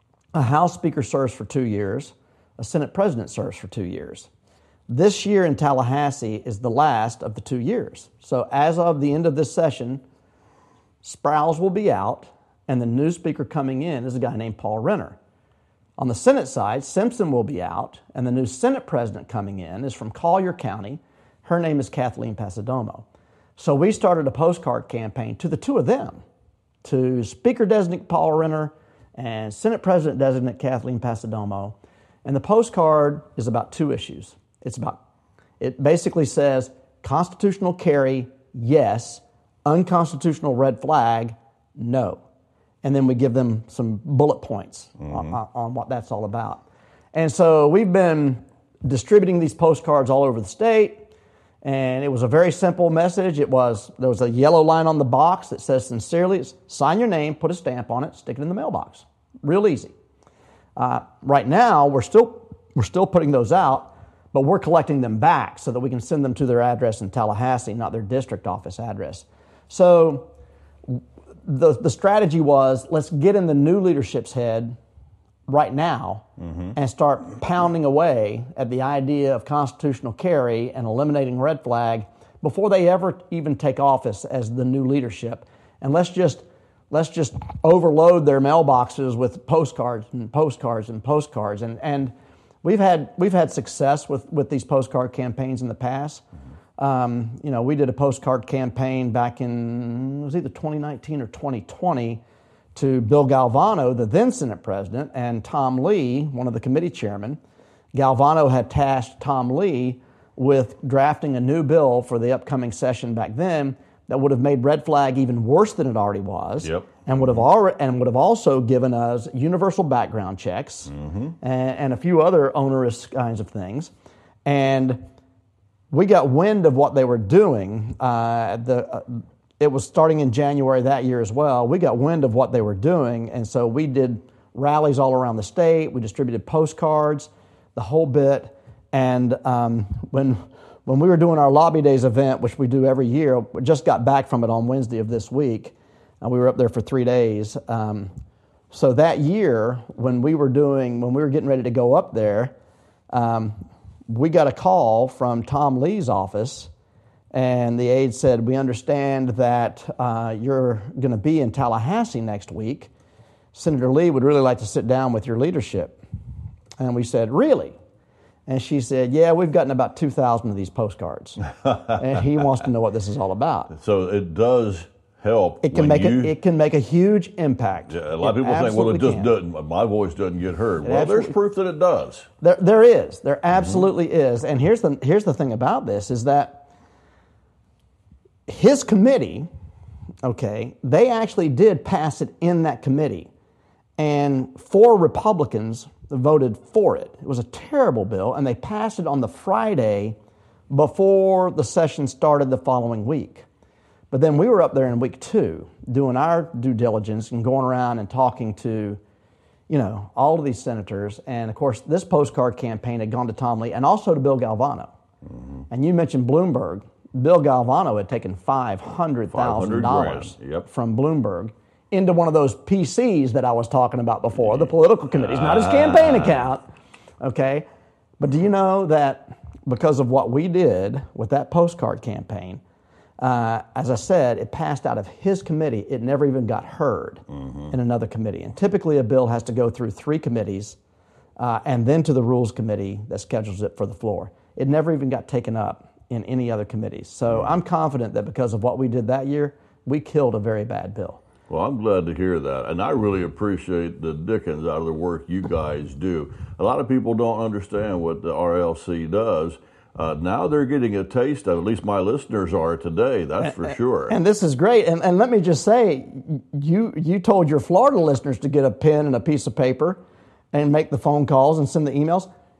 a House Speaker serves for two years, a Senate President serves for two years. This year in Tallahassee is the last of the two years. So as of the end of this session, Sprowls will be out, and the new speaker coming in is a guy named Paul Renner. On the Senate side, Simpson will be out, and the new Senate president coming in is from Collier County. Her name is Kathleen Passidomo. So we started a postcard campaign to the two of them, to Speaker designate Paul Renner and Senate President designate Kathleen Passidomo. And the postcard is about two issues. It's about, it basically says constitutional carry, yes, unconstitutional red flag, no and then we give them some bullet points on, mm-hmm. on what that's all about. And so we've been distributing these postcards all over the state, and it was a very simple message. It was there was a yellow line on the box that says sincerely, sign your name, put a stamp on it, stick it in the mailbox. Real easy. Uh, right now, we're still we're still putting those out, but we're collecting them back so that we can send them to their address in Tallahassee, not their district office address. So the, the strategy was let's get in the new leadership's head right now and start pounding away at the idea of constitutional carry and eliminating red flag before they ever even take office as the new leadership. And let's just let's just overload their mailboxes with postcards and postcards and postcards. And and we've had we've had success with, with these postcard campaigns in the past. Um, you know, we did a postcard campaign back in it was either 2019 or 2020 to Bill Galvano, the then Senate President, and Tom Lee, one of the committee chairmen. Galvano had tasked Tom Lee with drafting a new bill for the upcoming session back then that would have made red flag even worse than it already was, Yep. and would have already, and would have also given us universal background checks and, and a few other onerous kinds of things, and we got wind of what they were doing. Uh, the, uh, it was starting in January that year as well. We got wind of what they were doing, and so we did rallies all around the state. We distributed postcards, the whole bit. And um, when when we were doing our lobby days event, which we do every year, we just got back from it on Wednesday of this week, and we were up there for three days. Um, so that year, when we were doing, when we were getting ready to go up there, um, we got a call from Tom Lee's office, and the aide said, "We understand that uh, you're going to be in Tallahassee next week. Senator Lee would really like to sit down with your leadership." And we said, "Really?" And she said, "Yeah, we've gotten about two thousand of these postcards, and he wants to know what this is all about." So it does help. It can make you, a, it can make a huge impact. Yeah, a lot of people think, well, it just can. doesn't. My voice doesn't get heard. Well, there's proof that it does. There, there is. There absolutely is. And here's the here's the thing about this is that his committee, okay, they actually did pass it in that committee, and four Republicans voted for it. It was a terrible bill, and they passed it on the Friday before the session started the following week. But then we were up there in week two doing our due diligence and going around and talking to, you know, all of these senators. And of course, this postcard campaign had gone to Tom Lee and also to Bill Galvano. Mm-hmm. And you mentioned Bloomberg. Bill Galvano had taken $500,000 $500,000, yep. from Bloomberg into one of those PCs that I was talking about before, the political committees, not his campaign account. Okay. But do you know that because of what we did with that postcard campaign, uh, as I said, it passed out of his committee. It never even got heard in another committee. And typically, a bill has to go through three committees uh, and then to the Rules Committee that schedules it for the floor. It never even got taken up in any other committees. So I'm confident that because of what we did that year, we killed a very bad bill. Well, I'm glad to hear that. And I really appreciate the dickens out of the work you guys do. A lot of people don't understand what the RLC does. Uh, now they're getting a taste of, at least my listeners are today, that's for sure. And this is great. And, and let me just say, you you told your Florida listeners to get a pen and a piece of paper and make the phone calls and send the emails.